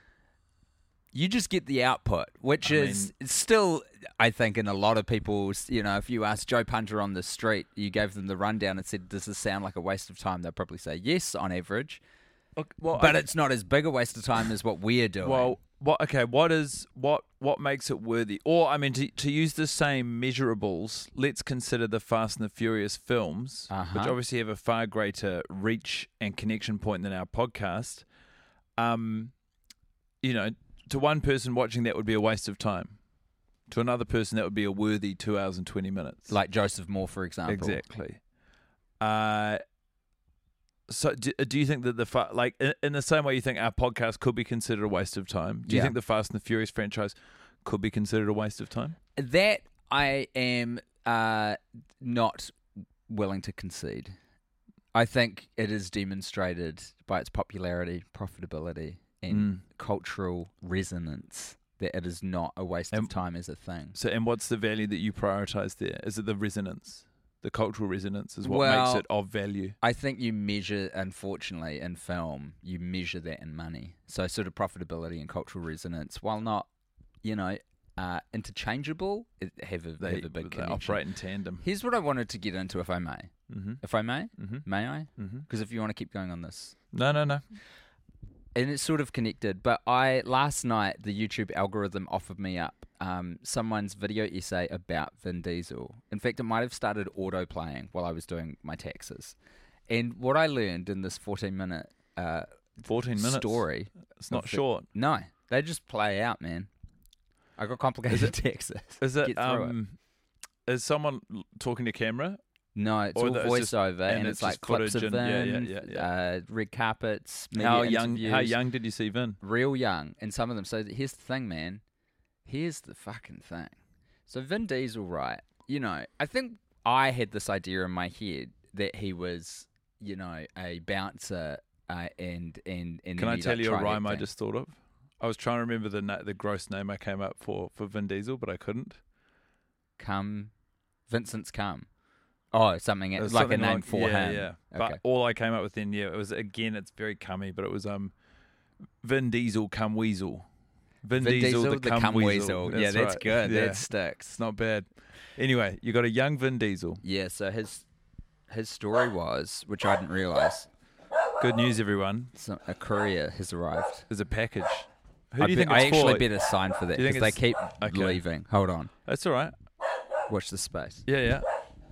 You just get the output, which I is still, I think, in a lot of people's, you know, if you ask Joe Punter on the street, you gave them the rundown and said, Does this sound like a waste of time? They'll probably say yes on average well, but it's not as big a waste of time as what we're doing. well, what? Okay, what is what? What makes it worthy? Or I mean, to, to use the same measurables, let's consider the Fast and the Furious films, which Uh-huh. obviously have a far greater reach and connection point than our podcast. Um, you know, to one person watching that would be a waste of time. To another person, that would be a worthy two hours and twenty minutes. like Joseph Moore, for example. Exactly. Uh, so do, uh, do you think that the fa- like in, in the same way you think our podcast could be considered a waste of time? Do you Yeah. think the Fast and the Furious franchise could be considered a waste of time? That I am uh, not willing to concede. I think it is demonstrated by its popularity, profitability, Mm. and cultural resonance that it is not a waste of And- time as a thing. So, and what's the value that you prioritize there? Is it the resonance? The cultural resonance is what Well- makes it of value. I think you measure, unfortunately, in film, you measure that in money. So, sort of profitability and cultural resonance, while not, you know, uh, interchangeable, it have a, They, have a big they connection. operate in tandem. Here's what I wanted to get into, if I may. Mm-hmm. If I may, Mhm. may I? Mhm. Because if you want to keep going on this, No, no, no. and it's sort of connected. But I last night the YouTube algorithm offered me up um, someone's video essay about Vin Diesel. In fact, it might have started auto playing while I was doing my taxes. And what I learned in this 14 minute uh, 14 minutes. story, It's not of the- short. No, they just play out, man. I got complicated taxes. Is Get it, through it. um, is someone l- talking to camera? No, it's or all the- it's just- voiceover, and, and it's, it's like just clips of footage them, and- yeah, yeah, yeah, yeah. Uh, red carpets, media How young, how interviews. young did you see Vin? real young, and some of them. So here's the thing, man. Here's the fucking thing. So Vin Diesel, right? You know, I think I had this idea in my head that he was, you know, a bouncer, uh, and and and. Can then I he, tell like, you a tried rhyme I acting. just thought of? I was trying to remember the na- the gross name I came up for for Vin Diesel, but I couldn't. come? Vincent's come. Oh, something It like was a something name for yeah, him. Yeah, Okay. but all I came up with then, yeah, it was again, it's very cummy, but it was um, Vin Diesel cum weasel. Vin, Vin Diesel, the, cum, weasel. Yeah, that's right. good. Yeah, That sticks. it's not bad. Anyway, you got a young Vin Diesel. Yeah. So his his story was, which I didn't realize, Good news, everyone. so a courier has arrived. There's a package. Who I, do you be- think I it's actually for? better sign for that Do you because think they it's- keep Okay. leaving. Hold on. That's all right. Watch the space. Yeah, yeah.